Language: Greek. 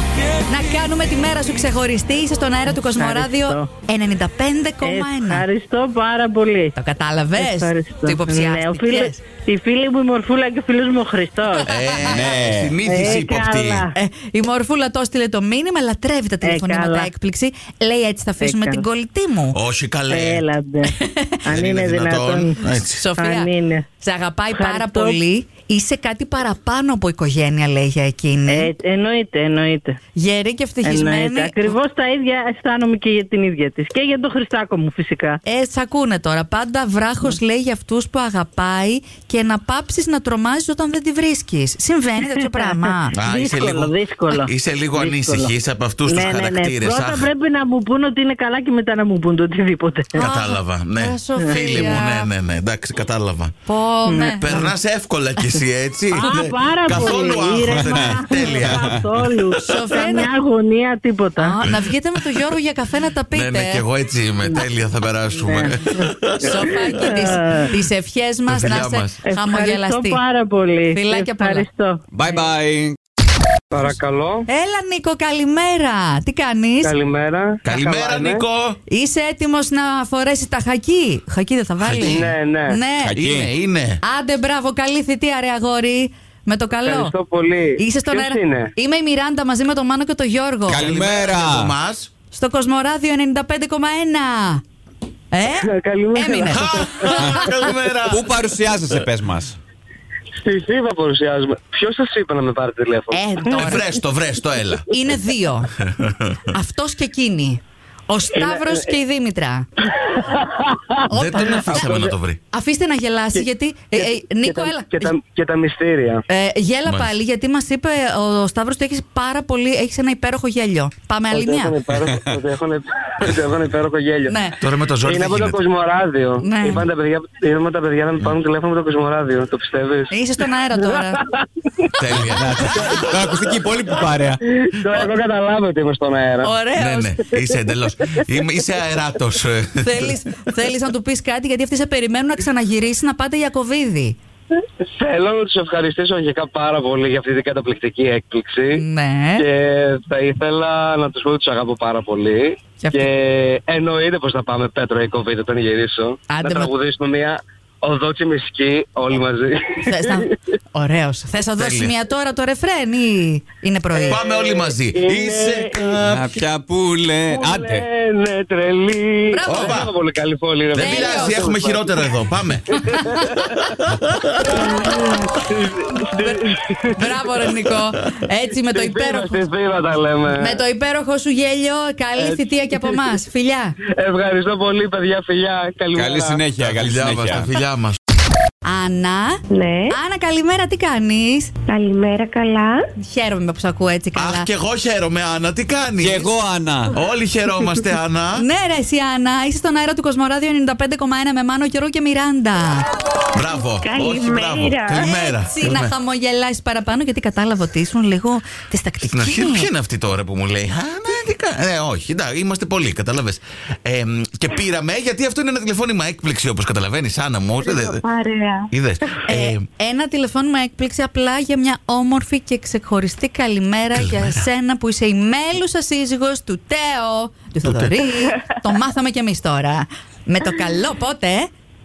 Να κάνουμε τη μέρα σου ξεχωριστή. Είσαι στον αέρα του Κοσμοράδιο 95,1. Ευχαριστώ πάρα πολύ. Το κατάλαβε. Ευχαριστώ. Το Ναι, ο υποψιάστηκε. φίλος- η φίλη μου η Μορφούλα και ο φίλος μου ο Χριστός. Ε, Ναι. Συνήθιση Ε, υποπτή. καλά. η Μορφούλα το έστειλε το μήνυμα, λατρεύει τα τηλεφωνήματα Ε, καλά. έκπληξη. Λέει έτσι θα αφήσουμε Ε, την καλά. κολλητή μου. Όχι καλέ. Έλατε. Αν Δεν είναι δυνατόν. Έτσι. Σοφία, Αν είναι. σε αγαπάει πάρα Ευχαριστώ. πολύ. Είσαι κάτι παραπάνω από οικογένεια, λέει για εκείνη. Ε, εννοείται, εννοείται. Γερή και εννοείται. ευτυχισμένη. Ακριβώ τα ίδια αισθάνομαι και για την ίδια τη. Και για τον Χριστάκο μου, φυσικά. Ε, σ' ακούνε τώρα. Πάντα βράχο Ναι. λέει για αυτού που αγαπάει και να πάψει να τρομάζει όταν δεν τη βρίσκει. Συμβαίνει τέτοιο πράγμα. Α, είσαι δύσκολο, λίγο- δύσκολο. Είσαι λίγο Δύσκολο. ανήσυχη, είσαι από αυτού του ναι, ναι, ναι. χαρακτήρε. Πρώτα πρέπει να μου πούν ότι είναι καλά και μετά να μου πούν το οτιδήποτε. Κατάλαβα. Ναι. α, Σοφία. Φίλοι μου, ναι, ναι, ναι. Εντάξει, κατάλαβα. Πω, ναι. Περνά εύκολα κι εσύ, έτσι. Α, Ναι. πάρα Καθόλου πολύ. άγχος δεν Ήρεμα. έχει. Τέλεια. Καθόλου. Σοφία, Καμιά να- αγωνία, τίποτα. Α, να βγείτε με τον Γιώργο για καφέ να τα πείτε. Ναι, ναι, κι εγώ έτσι είμαι. Τέλεια θα περάσουμε. Σοφάκι, τις, τις ευχές μας Τα να φιλιά μας. είσαι Ευχαριστώ χαμογελαστή. πάρα πολύ. Φιλάκια πολλά. Ευχαριστώ. Bye bye. Παρακαλώ. Έλα Νίκο, καλημέρα. Τι κάνεις? Καλημέρα. Καλημέρα, Καλά ναι. είναι. Νίκο. Είσαι έτοιμος να φορέσεις τα χακί. Χακί δεν θα βάλει. Χακί. Ναι, ναι. Ναι. Χακί. Είναι, είναι. Άντε μπράβο, καλή θητεία ρε αγόρι. Με το καλό. Ευχαριστώ πολύ. Είσαι στον Ποιος αέρα. είναι? Είμαι η Μιράντα μαζί με τον Μάνο και τον Γιώργο. Καλημέρα. Μας. Στο Κοσμοράδιο 95,1. Ε, Καλημέρα. έμεινε. Καλημέρα. Πού παρουσιάζεσαι, πε μα. Στη Θήβα παρουσιάζουμε. Ποιο σα είπε να με πάρει τηλέφωνο. Ε, τώρα. Βρες το, βρες το, έλα. Είναι δύο. Αυτός και εκείνη. Ο Σταύρος ε, και η Δήμητρα. Δεν τον αφήσαμε να το βρει. Αφήστε να γελάσει, γιατί. ε, ε, και, Νίκο, τα, έλα. και, τα, και τα μυστήρια. Ε, γέλα Μάλιστα. πάλι, γιατί μα είπε ε, ο Σταύρο ότι έχει πάρα πολύ. Έχει ένα υπέροχο γέλιο. Πάμε άλλη Ότι έχουν μια. υπέροχο- Ότι έχουν- ότι έχουν υπέροχο γέλιο. Ναι. Τώρα με το ζόρι Είναι δεν από το γίνεται. Ναι. Κοσμοράδιο. Ναι. Είπαν τα παιδιά, είπαν τα παιδιά να με πάρουν τηλέφωνο με το Κοσμοράδιο. Το πιστεύει. Είσαι στον αέρα τώρα. Τέλεια. Τώρα ακουστική υπόλοιπη παρέα. Ε. Τώρα εγώ καταλάβω ότι είμαι στον αέρα. Ναι, Ωραίο. ναι, είσαι εντελώ. Είσαι αεράτο. Θέλει να του πει κάτι, γιατί αυτοί σε περιμένουν να ξαναγυρίσει να πάτε Ιακοβίδη. Θέλω να του ευχαριστήσω αρχικά πάρα πολύ για αυτή την καταπληκτική έκπληξη. Ναι. Και θα ήθελα να του πω ότι του αγαπώ πάρα πολύ. Και Και, αυτό. εννοείται πω θα πάμε Πέτρο ή COVID όταν γυρίσω. Άντε, να μα- τραγουδήσουμε μια οδό τσιμισκή όλοι μαζί. Θες να... Ωραίος. Θες να δώσεις Τέλεια. Ε, μια τώρα το ρεφρέν ή είναι πρωί. Πάμε όλοι μαζί. Είναι- Είσαι Κάποια που λέει. Άντε. Ναι, τρελή. Μπράβο. Ωπα. Πάρα πολύ καλή πόλη. ρε Δεν παιδιά. πειράζει, έχουμε χειρότερα εδώ. Πάμε. Μπράβο ρε Νικό. Έτσι με το Στη Θήβα, υπέροχο. Στη Θήβα τα λέμε. Με το υπέροχο σου γέλιο, καλή θητεία και από εμά. Φιλιά. Ευχαριστώ πολύ, παιδιά, φιλιά. Καλημέρα. Καλή συνέχεια, καλή φιλιά μα, τα συνέχεια. φιλιά μα. Άννα. Ναι. Άννα, καλημέρα, τι κάνει. Καλημέρα, καλά. Χαίρομαι που σε ακούω έτσι καλά. Αχ, και εγώ χαίρομαι, Άννα, τι κάνει. Και εγώ, Άννα. Όλοι χαιρόμαστε, Άννα. Ναι, ρε, εσύ, Άννα, είσαι στον αέρα του Κοσμοράδιο 95,1 με Μάνο Καιρό και Μιράντα. Μπράβο. Όχι, μπράβο. Καλημέρα. Καλημέρα. Έτσι, να χαμογελάσει παραπάνω, γιατί κατάλαβα ότι ήσουν λίγο τη Στην αρχή, ναι. τακτική. ποια είναι αυτή τώρα που μου λέει. Α, ναι, τι κα- ε, όχι, εντά, είμαστε πολλοί, κατάλαβε. και πήραμε, γιατί αυτό είναι ένα τηλεφώνημα έκπληξη, όπω καταλαβαίνει, Άννα μου. Δε- δε- Παρέα. Είδες. Ε, Ένα τηλεφώνημα έκπληξη απλά για μια όμορφη και ξεχωριστή καλημέρα, για σένα που είσαι η μέλουσα σύζυγος του Τέο, του Θοδωρή. το μάθαμε κι εμείς τώρα. Με το καλό πότε.